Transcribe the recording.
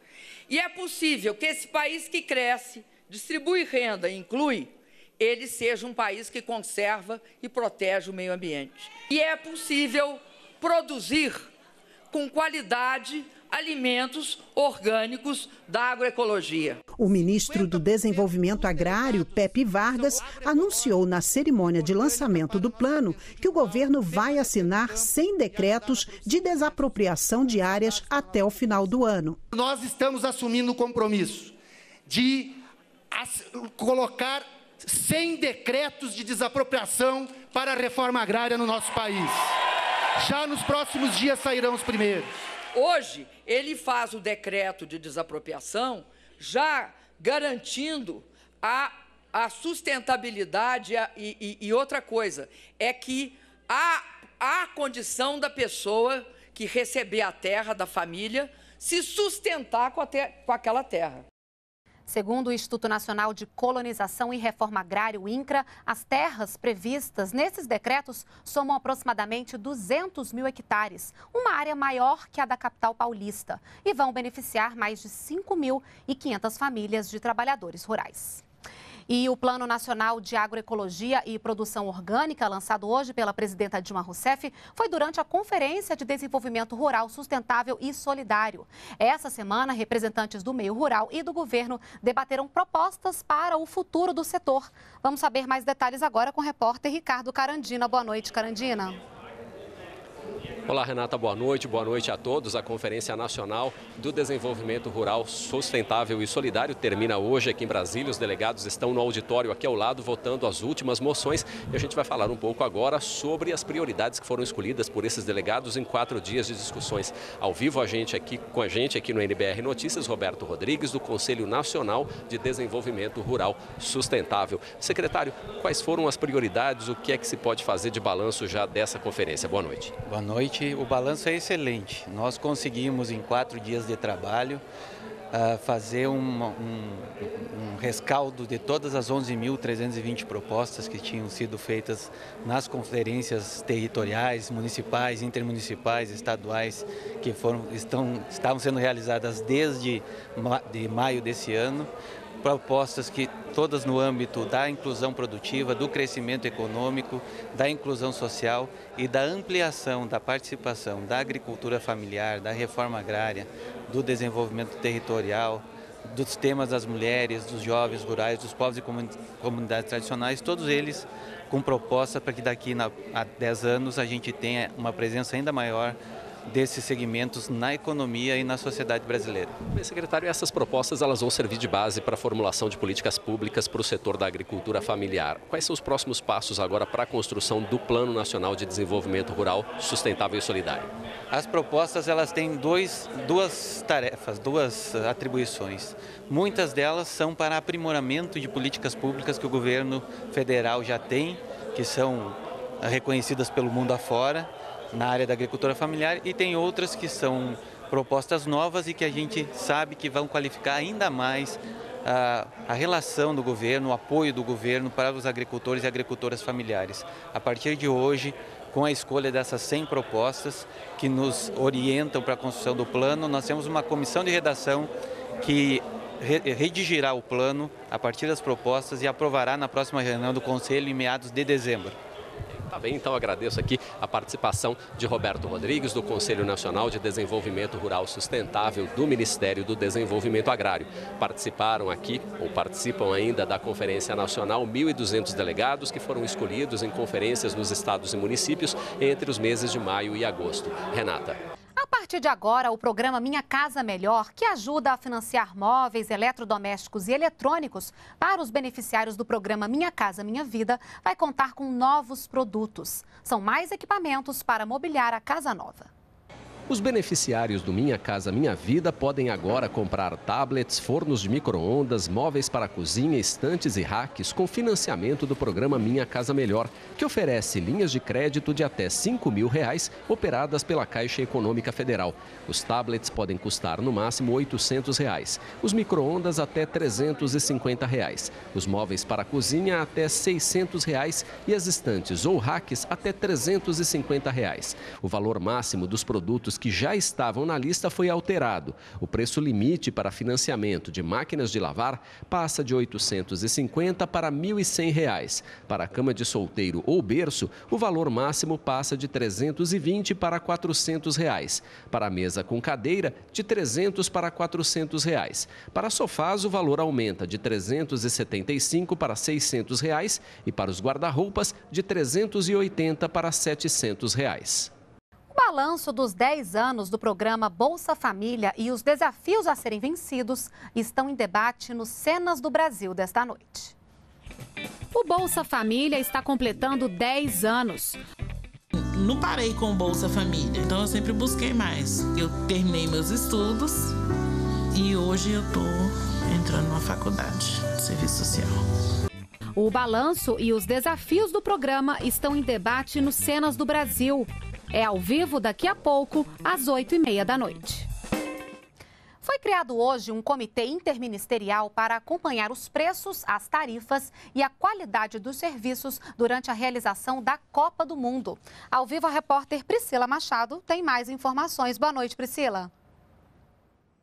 E é possível que esse país que cresce, distribui renda e inclui, ele seja um país que conserva e protege o meio ambiente. E é possível produzir com qualidade alimentos orgânicos da agroecologia. O ministro do Desenvolvimento Agrário, Pepe Vargas, anunciou na cerimônia de lançamento do plano que o governo vai assinar 100 decretos de desapropriação de áreas até o final do ano. Nós estamos assumindo o compromisso de colocar 100 decretos de desapropriação para a reforma agrária no nosso país. Já nos próximos dias sairão os primeiros. Hoje, ele faz o decreto de desapropriação já garantindo a, a sustentabilidade e, e, e outra coisa, é que há a condição da pessoa que receber a terra da família se sustentar com, te, com aquela terra. Segundo o Instituto Nacional de Colonização e Reforma Agrária, o INCRA, as terras previstas nesses decretos somam aproximadamente 200 mil hectares, uma área maior que a da capital paulista, e vão beneficiar mais de 5.500 famílias de trabalhadores rurais. E o Plano Nacional de Agroecologia e Produção Orgânica, lançado hoje pela presidenta Dilma Rousseff, foi durante a Conferência de Desenvolvimento Rural Sustentável e Solidário. Essa semana, representantes do meio rural e do governo debateram propostas para o futuro do setor. Vamos saber mais detalhes agora com o repórter Ricardo Carandina. Boa noite, Carandina. Olá, Renata, boa noite. Boa noite a todos. A Conferência Nacional do Desenvolvimento Rural Sustentável e Solidário termina hoje aqui em Brasília. Os delegados estão no auditório aqui ao lado votando as últimas moções e a gente vai falar um pouco agora sobre as prioridades que foram escolhidas por esses delegados em quatro dias de discussões. Ao vivo, a gente aqui com a gente aqui no NBR Notícias, Roberto Rodrigues, do Conselho Nacional de Desenvolvimento Rural Sustentável. Secretário, quais foram as prioridades? O que é que se pode fazer de balanço já dessa conferência? Boa noite. Boa noite o balanço é excelente. Nós conseguimos, em quatro dias de trabalho, uh, fazer um, um, um, rescaldo de todas as 11.320 propostas que tinham sido feitas nas conferências territoriais, municipais, intermunicipais, estaduais, que foram, estão, estavam sendo realizadas desde de maio desse ano propostas que todas no âmbito da inclusão produtiva, do crescimento econômico, da inclusão social e da ampliação da participação da agricultura familiar, da reforma agrária, do desenvolvimento territorial, dos temas das mulheres, dos jovens rurais, dos povos e comunidades tradicionais, todos eles com proposta para que daqui a 10 anos a gente tenha uma presença ainda maior desses segmentos na economia e na sociedade brasileira. Bem, secretário, essas propostas elas vão servir de base para a formulação de políticas públicas para o setor da agricultura familiar. Quais são os próximos passos agora para a construção do Plano Nacional de Desenvolvimento Rural Sustentável e Solidário? As propostas elas têm dois, duas tarefas, duas atribuições. Muitas delas são para aprimoramento de políticas públicas que o governo federal já tem, que são reconhecidas pelo mundo afora na área da agricultura familiar e tem outras que são propostas novas e que a gente sabe que vão qualificar ainda mais a, relação do governo, o apoio do governo para os agricultores e agricultoras familiares. A partir de hoje, com a escolha dessas 100 propostas que nos orientam para a construção do plano, nós temos uma comissão de redação que redigirá o plano a partir das propostas e aprovará na próxima reunião do Conselho em meados de dezembro. Tá bem, então agradeço aqui a participação de Roberto Rodrigues, do Conselho Nacional de Desenvolvimento Rural Sustentável do Ministério do Desenvolvimento Agrário. Participaram aqui, ou participam ainda da Conferência Nacional, 1.200 delegados que foram escolhidos em conferências nos estados e municípios entre os meses de maio e agosto. Renata. Partir de agora, o programa Minha Casa Melhor, que ajuda a financiar móveis, eletrodomésticos e eletrônicos para os beneficiários do programa Minha Casa Minha Vida, vai contar com novos produtos. São mais equipamentos para mobiliar a casa nova. Os beneficiários do Minha Casa Minha Vida podem agora comprar tablets, fornos de micro-ondas, móveis para cozinha, estantes e racks com financiamento do programa Minha Casa Melhor, que oferece linhas de crédito de até 5 mil reais operadas pela Caixa Econômica Federal. Os tablets podem custar no máximo 800 reais, os micro-ondas até 350 reais, os móveis para cozinha até 600 reais e as estantes ou racks até 350 reais. O valor máximo dos produtos que já estavam na lista foi alterado. O preço limite para financiamento de máquinas de lavar passa de R$ 850 para R$ 1.100. Para a cama de solteiro ou berço, o valor máximo passa de R$ 320 para 400 reais. Para mesa com cadeira, de R$ 300 para 400 reais. Para sofás, o valor aumenta de R$ 375 para 600 reais, e para os guarda-roupas, de R$ 380 para 700 reais. O balanço dos 10 anos do programa Bolsa Família e os desafios a serem vencidos estão em debate nos Cenas do Brasil desta noite. O Bolsa Família está completando 10 anos. Não parei com o Bolsa Família, então eu sempre busquei mais. Eu terminei meus estudos e hoje eu estou entrando na faculdade de serviço social. O balanço e os desafios do programa estão em debate nos Cenas do Brasil. É ao vivo daqui a pouco, às 8 e meia da noite. Foi criado hoje um comitê interministerial para acompanhar os preços, as tarifas e a qualidade dos serviços durante a realização da Copa do Mundo. Ao vivo, a repórter Priscila Machado tem mais informações. Boa noite, Priscila.